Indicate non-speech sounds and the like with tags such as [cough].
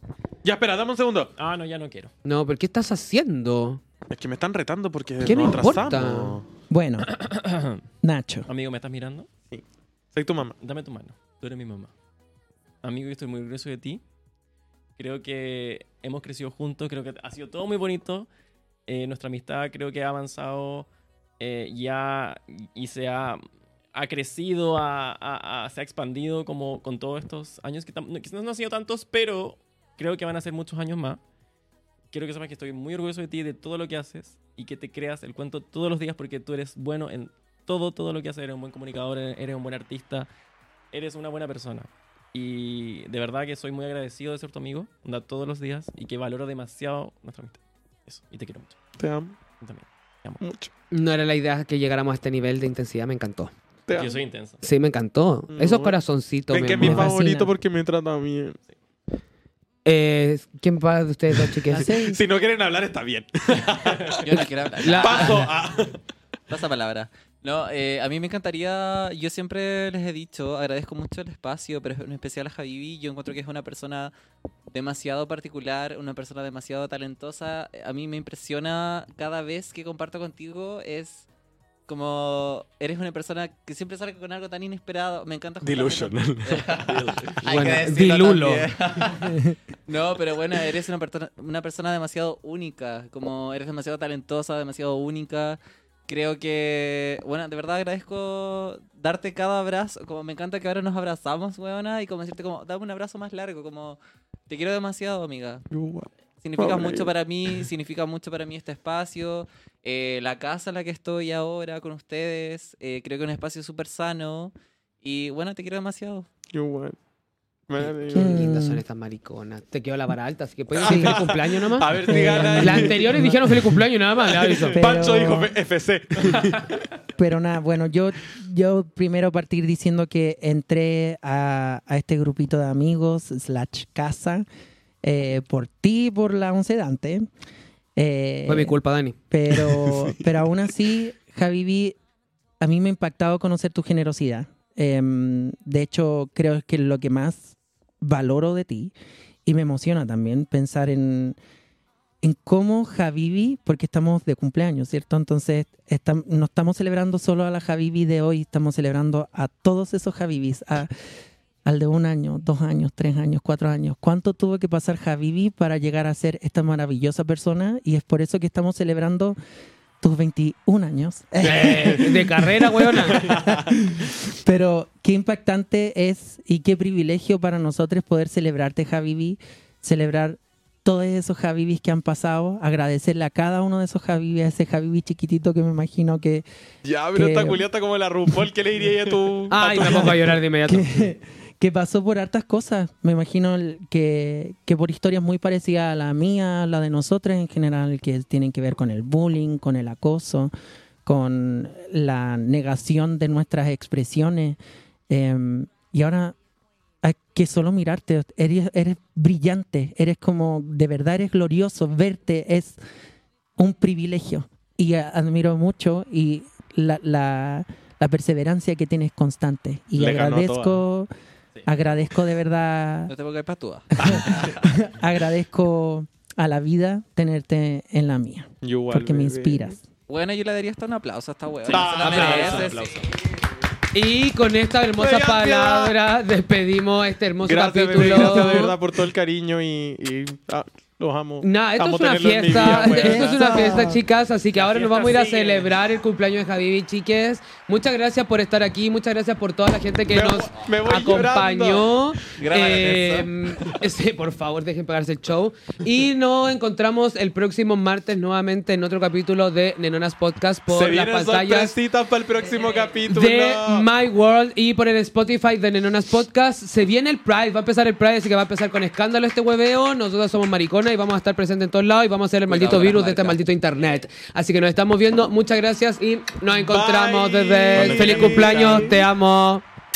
Ya, espera, dame un segundo. Ah, no, ya no quiero. No, pero ¿qué estás haciendo? Es que me están retando porque ¿Qué nos me importa? atrasamos. Bueno, Nacho. Amigo, ¿me estás mirando? Soy tu mamá. Dame tu mano. Tú eres mi mamá. Amigo, yo estoy muy orgulloso de ti. Creo que hemos crecido juntos. Creo que ha sido todo muy bonito. Eh, nuestra amistad creo que ha avanzado eh, ya y se ha, ha crecido, ha- ha- ha- se ha expandido como con todos estos años que tam- quizás no han sido tantos, pero creo que van a ser muchos años más. Quiero que sepas que estoy muy orgulloso de ti, de todo lo que haces y que te creas el cuento todos los días porque tú eres bueno en todo, todo lo que haces. Eres un buen comunicador, eres un buen artista, eres una buena persona. Y de verdad que soy muy agradecido de ser tu amigo, onda, todos los días y que valoro demasiado nuestra amistad. Eso, y te quiero mucho. Te amo Yo también. mucho. No era la idea que llegáramos a este nivel de intensidad, me encantó. Te amo. Yo soy intenso. Sí, me encantó. Esos No. corazoncitos. Mm. Ven mi que es mi amor. fascina. favorito porque me trata bien. Eh, ¿Quién va de ustedes dos, chiques? Así. Si no quieren hablar, está [laughs] bien. Yo no quiero hablar. Paso a. Pasa palabra. No, eh, a mí me encantaría, yo siempre les he dicho, agradezco mucho el espacio, pero en especial a Javivi, yo encuentro que es una persona demasiado particular, una persona demasiado talentosa. Eh, A mí me impresiona cada vez que comparto contigo, es como, eres una persona que siempre sale con algo tan inesperado, me encanta. juntarme Delusion. [laughs] con- Hay Bueno, que decirlo dilulo. también. no, pero bueno, eres una, persona- una persona demasiado única, como eres demasiado talentosa, demasiado única creo que, bueno, de verdad agradezco darte cada abrazo, como me encanta que ahora nos abrazamos, weona, y como decirte como, dame un abrazo más largo, como, te quiero demasiado, amiga. Significa Pobre. mucho para mí, significa mucho para mí este espacio, eh, la casa en la que estoy ahora con ustedes, eh, creo que es un espacio súper sano, y bueno, te quiero demasiado. Yo, weón. Qué Qué Mm. lindas son estas mariconas. Te quedó la vara alta, así que puedes [laughs] decir feliz cumpleaños nada A más. ver si gana. Las [laughs] anteriores dijeron feliz cumpleaños nada más, le aviso. Pero- Pancho dijo F- FC. Pero nada, bueno, yo, yo primero partir diciendo que entré a, a este grupito de amigos, slash casa, eh, por ti, y por la once Dante. Eh, Fue mi culpa, Dani. [laughs] Pero, pero aún así, Javivi, a mí me ha impactado conocer tu generosidad. Em, de hecho, creo que es lo que más valoro de ti y me emociona también pensar en, en cómo Javivi, porque estamos de cumpleaños, ¿cierto? Entonces, estam- no estamos celebrando solo a la Javivi de hoy, estamos celebrando a todos esos Javivis, a- al de un año, dos años, tres años, cuatro años. ¿Cuánto tuvo que pasar Javivi para llegar a ser esta maravillosa persona? Y es por eso que estamos celebrando tus 21 años. Eh, de carrera, [laughs] weona. Pero qué impactante es y qué privilegio para nosotros poder celebrarte, Javivi, celebrar todos esos Javivis que han pasado, agradecerle a cada uno de esos Javivis, a ese Javivi chiquitito que me imagino que, Ya, pero esta Que- culiá está como la RuPaul. ¿Qué le diría a tu... Ay, a me tu- pongo a llorar de inmediato. que, que pasó por hartas cosas. Me imagino el- que, que por historias muy parecidas a la mía, a la de nosotros en general, que tienen que ver con el bullying, con el acoso, con la negación de nuestras expresiones. Em, y ahora hay que solo mirarte, eres, eres brillante, eres como, de verdad eres glorioso, verte es un privilegio. Y a- admiro mucho y la, la- la perseverancia que tienes constante. Y Le ganó a agradezco, Sí. agradezco de verdad No te pongas patúa. agradezco a la vida tenerte en la mía, [laughs] You are porque me baby. inspiras. Bueno, yo le daría hasta un aplauso a esta hueá. Sí. Ah, se la Aplauso, merece, aplauso. sí. Y con esta hermosa Gracias. palabra despedimos este hermoso Gracias, bebé, capítulo. gracias de verdad por todo el cariño y, y, ah, los amo. Nah, esto Amo es una tenerlo en mi fiesta, vida, [laughs] pues. esto weona. es una Ah. fiesta, chicas, así que ahora nos fiesta vamos a ir a sigue. celebrar el cumpleaños de Javivi, chiques. Muchas gracias por estar aquí, muchas gracias por toda la gente que Me nos voy- me voy acompañó. Grábala, Eh, [laughs] sí, por favor, dejen pegarse el show. Y nos encontramos el próximo martes nuevamente en otro capítulo de Nenonas Podcast por Se las vienen pantallas sorpresitas para el próximo capítulo. de My World y por el Spotify de Nenonas Podcast. Se viene el Pride, va a empezar el Pride, así que va a empezar con escándalo este hueveo. Nosotros somos mariconas y vamos a estar presentes en todos lados y vamos a ser el Cuidado maldito con las virus de este marcas. maldito internet. Así que nos estamos viendo, muchas gracias y nos encontramos Bye. Bye. desde... ¡Feliz cumpleaños! ¡Te amo!